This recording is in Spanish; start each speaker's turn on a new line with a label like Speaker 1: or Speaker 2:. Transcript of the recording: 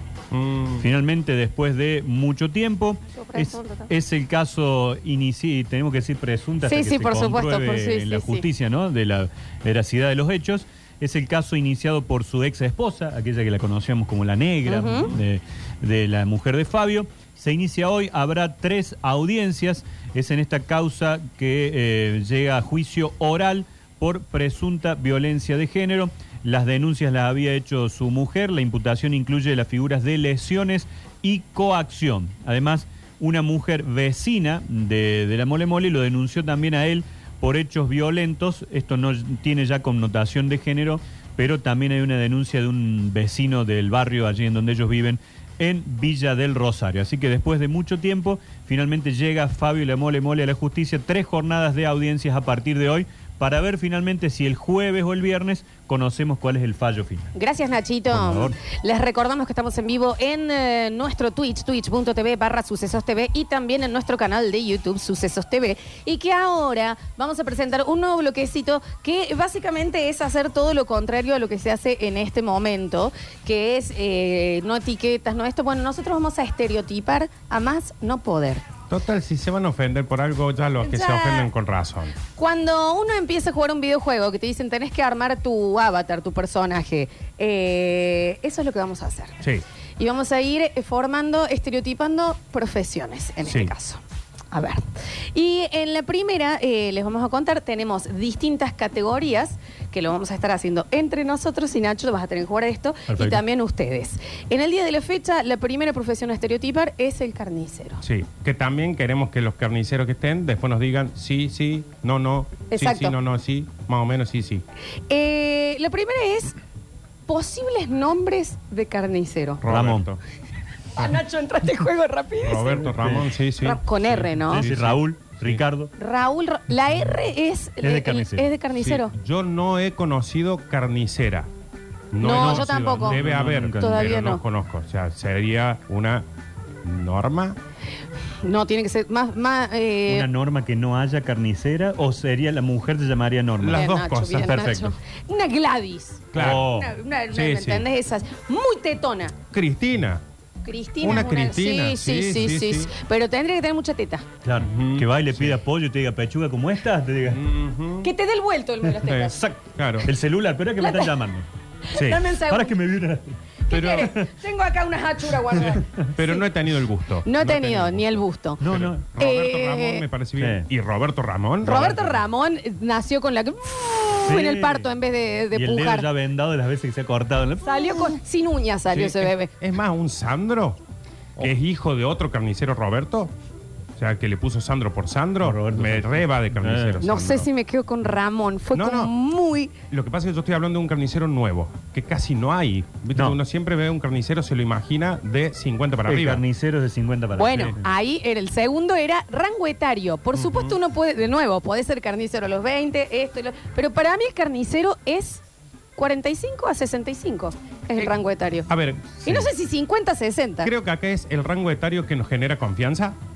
Speaker 1: Mm,
Speaker 2: Finalmente, después de mucho tiempo,
Speaker 3: Yo
Speaker 2: es,
Speaker 3: presunto también.
Speaker 2: es el caso inici tenemos que decir presunta hasta
Speaker 3: Sí,
Speaker 2: que
Speaker 3: sí,
Speaker 2: se
Speaker 3: por supuesto,
Speaker 2: compruebe
Speaker 3: por- sí,
Speaker 2: en
Speaker 3: sí,
Speaker 2: la
Speaker 3: sí.
Speaker 2: justicia, ¿no? De la veracidad de los hechos. Es el caso iniciado por su ex esposa, aquella que la conocíamos como la negra,
Speaker 3: Ujú.
Speaker 2: de, de la mujer de Fabio. Se inicia hoy, habrá tres audiencias. Es en esta causa que eh, llega a juicio oral por presunta violencia de género. Las denuncias las había hecho su mujer. La imputación incluye las figuras de lesiones y coacción. Además, una mujer vecina de, de la Mole Mole lo denunció también a él por hechos violentos. Esto no tiene ya connotación de género, pero también hay una denuncia de un vecino del barrio allí en donde ellos viven en Villa del Rosario. Así que después de mucho tiempo, finalmente llega Fabio Lamole Mole a la justicia, tres jornadas de audiencias a partir de hoy, para ver finalmente si el jueves o el viernes conocemos cuál es el fallo final.
Speaker 3: Gracias, Nachito.
Speaker 2: Por favor.
Speaker 3: Les recordamos que estamos en vivo en eh, nuestro Twitch, twitch.tv barra Sucesos TV y también en nuestro canal de YouTube, Sucesos TV. Y que ahora vamos a presentar un nuevo bloquecito que básicamente es hacer todo lo contrario a lo que se hace en este momento, que es eh, no etiquetas, no esto. Bueno, nosotros vamos a estereotipar a más no poder.
Speaker 1: Total, si se van a ofender por algo, ya los que se
Speaker 3: Ya.
Speaker 1: ofenden con razón.
Speaker 3: Cuando uno empieza a jugar un videojuego que te dicen tenés que armar tu avatar, tu personaje, eh, eso es lo que vamos a hacer.
Speaker 1: Sí.
Speaker 3: Y vamos a ir eh, formando, estereotipando profesiones en
Speaker 1: Sí.
Speaker 3: este caso. A ver. Y en la primera, eh, les vamos a contar, tenemos distintas categorías que lo vamos a estar haciendo entre nosotros y Nacho, vas a tener que jugar a esto, y
Speaker 2: Perfecto.
Speaker 3: también ustedes. En el día de la fecha, la primera profesión a estereotipar es el carnicero.
Speaker 1: Sí. Que también queremos que los carniceros que estén después nos digan sí, sí, no, no,
Speaker 3: Exacto.
Speaker 1: sí, sí, no, no, sí, más o menos sí, sí.
Speaker 3: Eh, la primera es posibles nombres de carnicero.
Speaker 2: Ramón.
Speaker 1: Roberto.
Speaker 3: Ah, Nacho, entraste en juego rapidísimo.
Speaker 1: Roberto, Ramón, sí, sí.
Speaker 3: Ra- Con R,
Speaker 1: Ah.
Speaker 3: ¿no?
Speaker 2: Sí, sí, Raúl, Ricardo.
Speaker 3: Raúl, Ra- la R es, eh,
Speaker 2: Es de carnicero.
Speaker 3: es de carnicero.
Speaker 1: Sí. Yo no he conocido carnicera.
Speaker 3: No,
Speaker 1: he
Speaker 3: yo
Speaker 1: conocido.
Speaker 3: tampoco.
Speaker 1: Debe
Speaker 2: No, no,
Speaker 1: haber,
Speaker 2: nunca.
Speaker 3: Todavía
Speaker 1: pero no.
Speaker 3: no.
Speaker 1: conozco. O sea, sería una norma.
Speaker 3: No, tiene que ser más... más eh,
Speaker 2: Una norma que no haya carnicera o sería la mujer se llamaría norma.
Speaker 1: las
Speaker 3: bien,
Speaker 1: dos
Speaker 3: Nacho,
Speaker 1: cosas,
Speaker 3: bien,
Speaker 2: perfecto.
Speaker 3: Nacho. Una Gladys.
Speaker 1: Claro.
Speaker 2: Oh.
Speaker 3: Una, una- una-
Speaker 1: Sí,
Speaker 3: ¿me
Speaker 1: sí.
Speaker 3: entendés? Esas. Muy tetona.
Speaker 1: Cristina.
Speaker 3: Cristina.
Speaker 1: Una
Speaker 3: es
Speaker 1: Cristina,
Speaker 3: Sí sí sí, sí,
Speaker 1: sí, sí, sí.
Speaker 3: Pero tendría que tener mucha teta.
Speaker 2: Claro,
Speaker 1: Ujú,
Speaker 2: que va y le pida pollo y te diga pechuga como esta, te diga
Speaker 1: Ujú.
Speaker 3: Que te dé el vuelto el de las tetas.
Speaker 1: Exacto. Claro.
Speaker 2: el celular, pero es que me están llamando. Sí.
Speaker 3: Dame un segundo.
Speaker 2: Para que me viene.
Speaker 3: ¿Qué
Speaker 1: Pero-
Speaker 3: querés? Tengo acá unas hachuras guardadas.
Speaker 1: Pero no he tenido el gusto.
Speaker 3: No he tenido ni el busto.
Speaker 2: No, no.
Speaker 1: Roberto
Speaker 3: Eh,
Speaker 1: Ramón me parece bien.
Speaker 2: sí.
Speaker 1: ¿Y Roberto Ramón?
Speaker 3: Roberto Ramón nació con la... En el parto en vez de, de
Speaker 2: y el dedo
Speaker 3: pujar.
Speaker 2: ya vendado de las veces que se ha cortado. ¿no?
Speaker 3: Salió con... Sin uñas
Speaker 1: Sí,
Speaker 3: salió ese
Speaker 1: es-
Speaker 3: bebé. Oh.
Speaker 1: Es más, un Sandro, que es hijo de otro carnicero Roberto. O sea, que le puso Sandro por Sandro.
Speaker 2: Por Roberto.
Speaker 1: me reba de carnicero.
Speaker 3: No
Speaker 1: Sandro.
Speaker 3: sé si me quedo con Ramón. Fue
Speaker 1: No,
Speaker 3: como
Speaker 1: no.
Speaker 3: muy...
Speaker 1: Lo que pasa es que yo estoy hablando de un carnicero nuevo, que casi no hay. ¿Viste?
Speaker 2: No.
Speaker 1: Uno siempre ve un carnicero, se lo imagina de 50 para
Speaker 2: El
Speaker 1: arriba.
Speaker 2: carnicero es de 50 para
Speaker 3: Bueno, ah.
Speaker 2: arriba.
Speaker 3: ahí era el segundo era rango etario. Por supuesto, uno puede, de nuevo, puede ser carnicero a los 20, esto y lo. Pero para mí, el carnicero es 45 a 65, es el
Speaker 1: Eh,
Speaker 3: rango etario.
Speaker 1: A ver,
Speaker 3: Y no sé si 50 a 60.
Speaker 1: creo que acá es el rango etario que nos genera confianza.